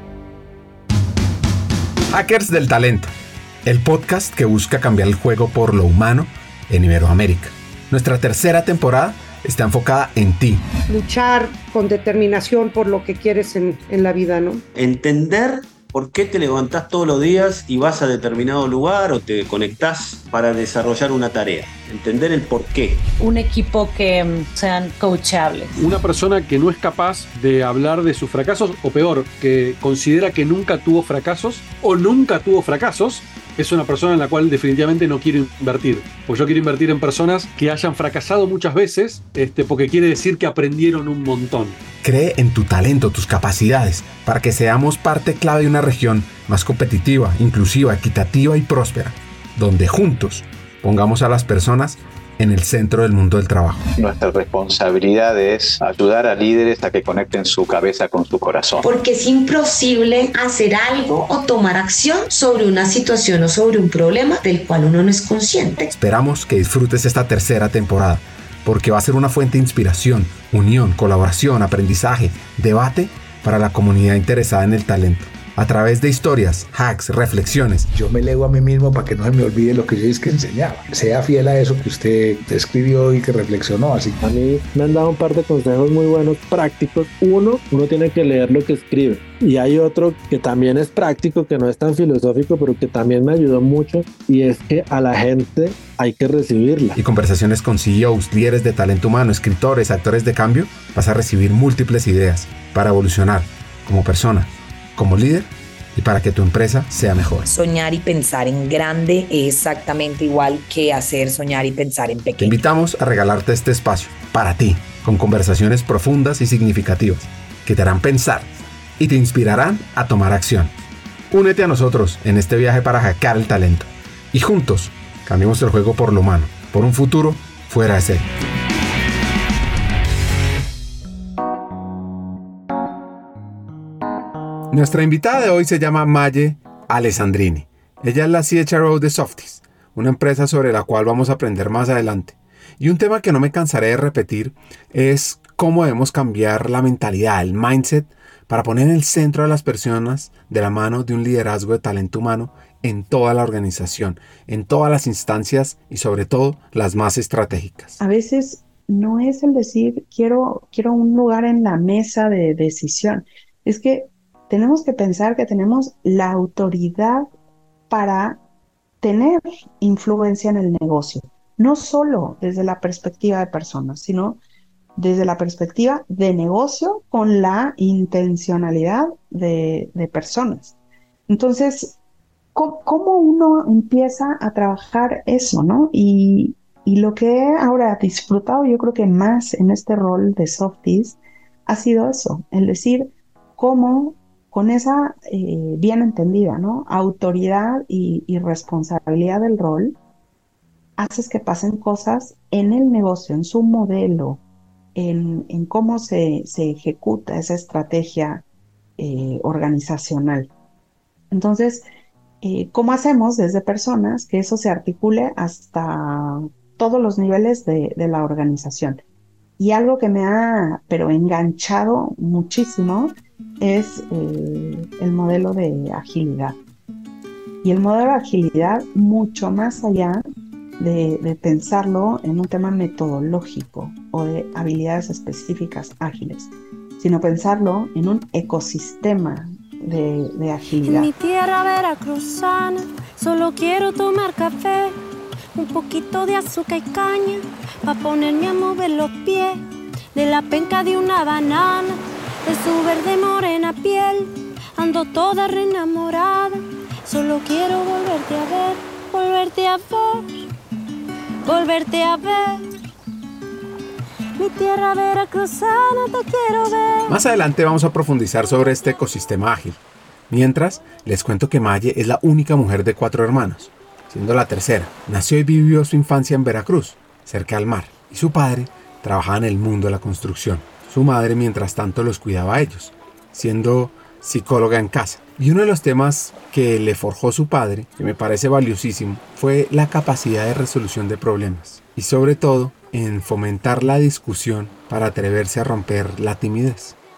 Hackers del Talento, el podcast que busca cambiar el juego por lo humano en Iberoamérica. Nuestra tercera temporada está enfocada en ti. Luchar con determinación por lo que quieres en, en la vida, ¿no? Entender por qué te levantás todos los días y vas a determinado lugar o te conectás para desarrollar una tarea. Entender el por qué. Un equipo que mm, sean coachables. Una persona que no es capaz de hablar de sus fracasos o peor, que considera que nunca tuvo fracasos o nunca tuvo fracasos es una persona en la cual definitivamente no quiero invertir. Porque yo quiero invertir en personas que hayan fracasado muchas veces, este, porque quiere decir que aprendieron un montón. Cree en tu talento, tus capacidades, para que seamos parte clave de una región más competitiva, inclusiva, equitativa y próspera, donde juntos pongamos a las personas en el centro del mundo del trabajo. Nuestra responsabilidad es ayudar a líderes a que conecten su cabeza con su corazón. Porque es imposible hacer algo o tomar acción sobre una situación o sobre un problema del cual uno no es consciente. Esperamos que disfrutes esta tercera temporada, porque va a ser una fuente de inspiración, unión, colaboración, aprendizaje, debate para la comunidad interesada en el talento a través de historias, hacks, reflexiones. Yo me leo a mí mismo para que no se me olvide lo que yo es que enseñaba. Sea fiel a eso que usted escribió y que reflexionó. Así. A mí me han dado un par de consejos muy buenos, prácticos. Uno, uno tiene que leer lo que escribe. Y hay otro que también es práctico, que no es tan filosófico, pero que también me ayudó mucho, y es que a la gente hay que recibirla. Y conversaciones con CEOs, líderes de talento humano, escritores, actores de cambio, vas a recibir múltiples ideas para evolucionar como persona, como líder y para que tu empresa sea mejor. Soñar y pensar en grande es exactamente igual que hacer soñar y pensar en pequeño. Te invitamos a regalarte este espacio para ti, con conversaciones profundas y significativas que te harán pensar y te inspirarán a tomar acción. Únete a nosotros en este viaje para hackear el talento y juntos cambiemos el juego por lo humano, por un futuro fuera de serie. Nuestra invitada de hoy se llama Maye Alessandrini. Ella es la CHRO de Softies, una empresa sobre la cual vamos a aprender más adelante. Y un tema que no me cansaré de repetir es cómo debemos cambiar la mentalidad, el mindset, para poner en el centro a las personas de la mano de un liderazgo de talento humano en toda la organización, en todas las instancias y sobre todo las más estratégicas. A veces no es el decir quiero, quiero un lugar en la mesa de decisión, es que tenemos que pensar que tenemos la autoridad para tener influencia en el negocio, no solo desde la perspectiva de personas, sino desde la perspectiva de negocio con la intencionalidad de, personas. Entonces, ¿cómo, uno empieza a trabajar eso, no? Y, lo que he ahora disfrutado, yo creo que más en este rol de softies, ha sido eso, el decir cómo con esa eh, bien entendida, ¿no? Autoridad y, responsabilidad del rol, haces que pasen cosas en el negocio, en su modelo, en, cómo se, ejecuta esa estrategia eh, organizacional. Entonces, eh, ¿cómo hacemos desde personas que eso se articule hasta todos los niveles de, de la organización? Y algo que me ha, pero enganchado muchísimo, es eh, el modelo de agilidad. Y el modelo de agilidad, mucho más allá de, pensarlo en un tema metodológico o de habilidades específicas ágiles, sino pensarlo en un ecosistema de, de agilidad. En mi tierra veracruzana solo quiero tomar café, un poquito de azúcar y caña, para ponerme a mover los pies de la penca de una banana de su verde morena piel. Ando toda reenamorada, solo quiero volverte a ver, volverte a ver, volverte a ver. Mi tierra veracruzana te quiero ver. Más adelante vamos a profundizar sobre este ecosistema ágil. Mientras, les cuento que Maye es la única mujer de cuatro hermanos, siendo la tercera. Nació y vivió su infancia en Veracruz, cerca al mar, y su padre trabajaba en el mundo de la construcción. Su madre, mientras tanto, los cuidaba a ellos, siendo psicóloga en casa. Y uno de los temas que le forjó su padre, que me parece valiosísimo, fue la capacidad de resolución de problemas. Y sobre todo, en fomentar la discusión para atreverse a romper la timidez.